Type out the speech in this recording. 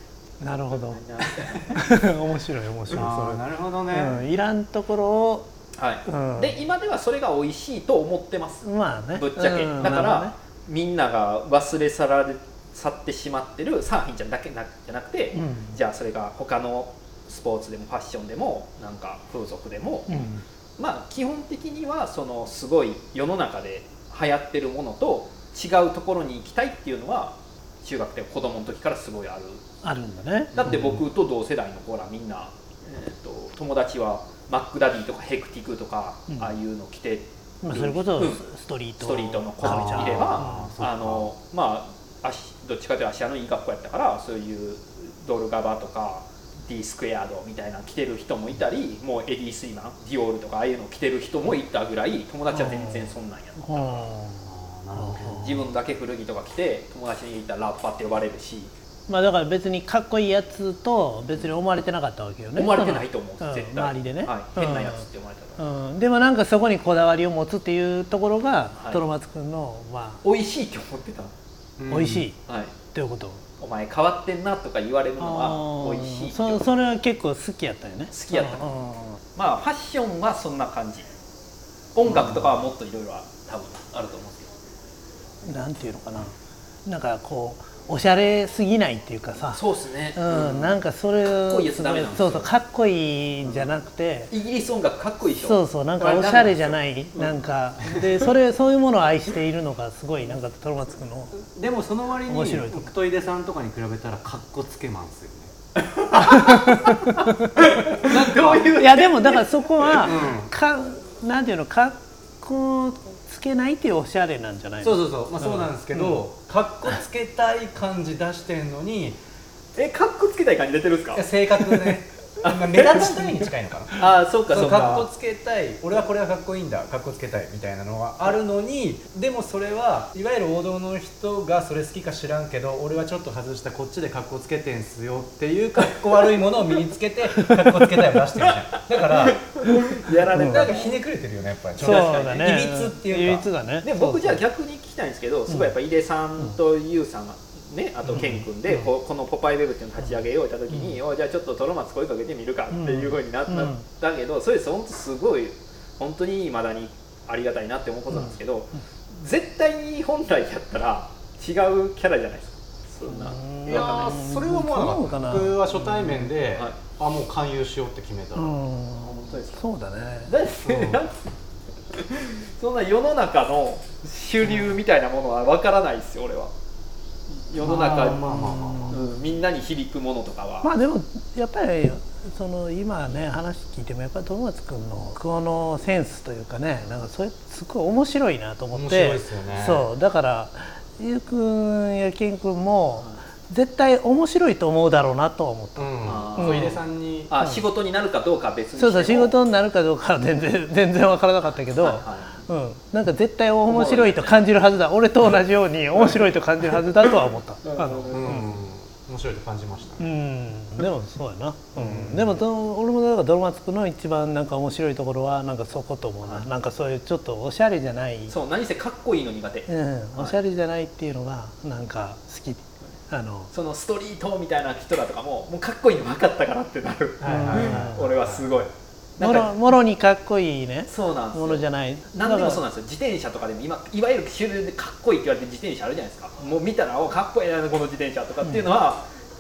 な、なるほど。面白い面白いあーそなるほどれ。ねうん、いらんところを、はい うんで今ではそれが美味しいと思ってますまあね。ぶっちゃけ、うんだから、なるほどねみんなが忘れ去られ去ってしまってるサーフィンじゃだけなじゃなくて、うんじゃあそれが他のスポーツでもファッションでもなんか風俗でも、うんまあ基本的にはそのすごい世の中で流行ってるものと違うところに行きたいっていうのは中学で子供の時からすごいあるあるんだね。だって僕と同世代の子らみんな、えー、と友達はマックダディとかヘクティクとか、うんああいうの着てるまあそれこそうんストリート。ストリートの子あもいればあーそうかあのまあ足どっちかというと足のいい学校やったからそういうドルガバとか D スクエアードみたいなの着てる人もいたりもうエディ・スイマンディオールとかああいうの着てる人もいたぐらい友達は全然そんなんやうんなるほど自分だけ古着とか着て友達にいたらラッパって呼ばれるしまあだから別にかっこいいやつと別に思われてなかったわけよね。思われてないと思うんです、ん絶対周りでね。はい、変なやつって思われたら、うん、でもなんかそこにこだわりを持つっていうところが、はいトロマツ君のま美味しいって思ってた、あ、美味しいはい、ということお前変わってんなとか言われるのは美味しいって思そってそれは結構好きやったよね好きやったうんうんうんまあファッションはそんな感じ音楽とかはもっといろいろ多分あると思うんですなんていうのかななんかこうおしゃれすぎないっていうかさけどそうですねうんなんかそれかっこいいやつダメなんですそようそうかっこいいんじゃなくて、イギリス音楽かっこいいでしょそうそうなんかおしゃれじゃないいなんかでそれそういうものを愛しているのがすごいなんかトロマツ君のでもその割に面白いとこ奥戸出さんとかに比べたらかっこつけマンですよねどういういやでもだからそこは、うかなんていうのかっこつけないっていうおしゃれなんじゃないのそうそうそう、まあ、そうなんですけど、かっこつけたい感じ出してんのにいえかっこつけたい感じ出てるんですかや性格ね目立ちたいに近いのかなああそうかそそうのかっこかつけたい俺はこれはかっこいいんだかっこつけたいみたいなのがあるのにでもそれはいわゆる王道の人がそれ好きか知らんけど俺はちょっと外したこっちでかっこつけてんすよっていうかっこ悪いものを身につけてかっこつけたいを出してるじゃんだからやられなたんかひねくれてるよねやっぱりそうだねいびつっていうかいびつだねで僕じゃあ逆に聞きたいんですけどすごいやっぱ井出さんと優さんがねあと健君でこうこの「ポパイウェブ」っていうのを立ち上げようった時に「おじゃあちょっとトロマツ声かけてみるか」っていうふうになったうんんだけどそれ本当すごい本当にいまだにありがたいなって思うことなんですけど絶対に本来やったら違うキャラじゃないですかそんな。いやーそれは思わなかそうったなのかな僕は初対面で、うんはいあもう勧誘しようって決めた、うん本当ですかそうだねだってうんなんか そんな世の中の主流みたいなものはわからないですよ俺は世の中、まあまあまあまあまあうんみんなに響くものとかは、まあでもやっぱりその今ね話聞いてもやっぱり友松君の句音のセンスというかねなんかそれすごい面白いなと思って面白いですよねそうだからゆうくんやけんくんも絶対面白いと思うだろうなとは思った、あうーんそう井出さんにあ仕事になるかどうかは別にしてそうもそう仕事になるかどうかは全然全然わからなかったけど、はいはうん、なんか絶対面白いと感じるはずだ俺と同じように面白いと感じるはずだとは思った。あのうん、面白いと感じました、うん、でもそうやな、うん、でもど俺もだからドラマ作るの一番なんか面白いところはなんかそこと思うな、なんかそういうちょっとおしゃれじゃない、いそう何せかっこいいの苦手、うん、おしゃれじゃないっていうのがなんか好きあの、そのストリートみたいな人らとかももうかっこいいの分かったからってなる、はいはいはいはい俺はすごいなもんかろもろにかっこいいねそうなんですもよのじゃない何でもそうだなんですよ自転車とかでも今いわゆる主流でかっこいいって言われて自転車あるじゃないですかもう見たらおかっこいいなこの自転車とかっていうのは、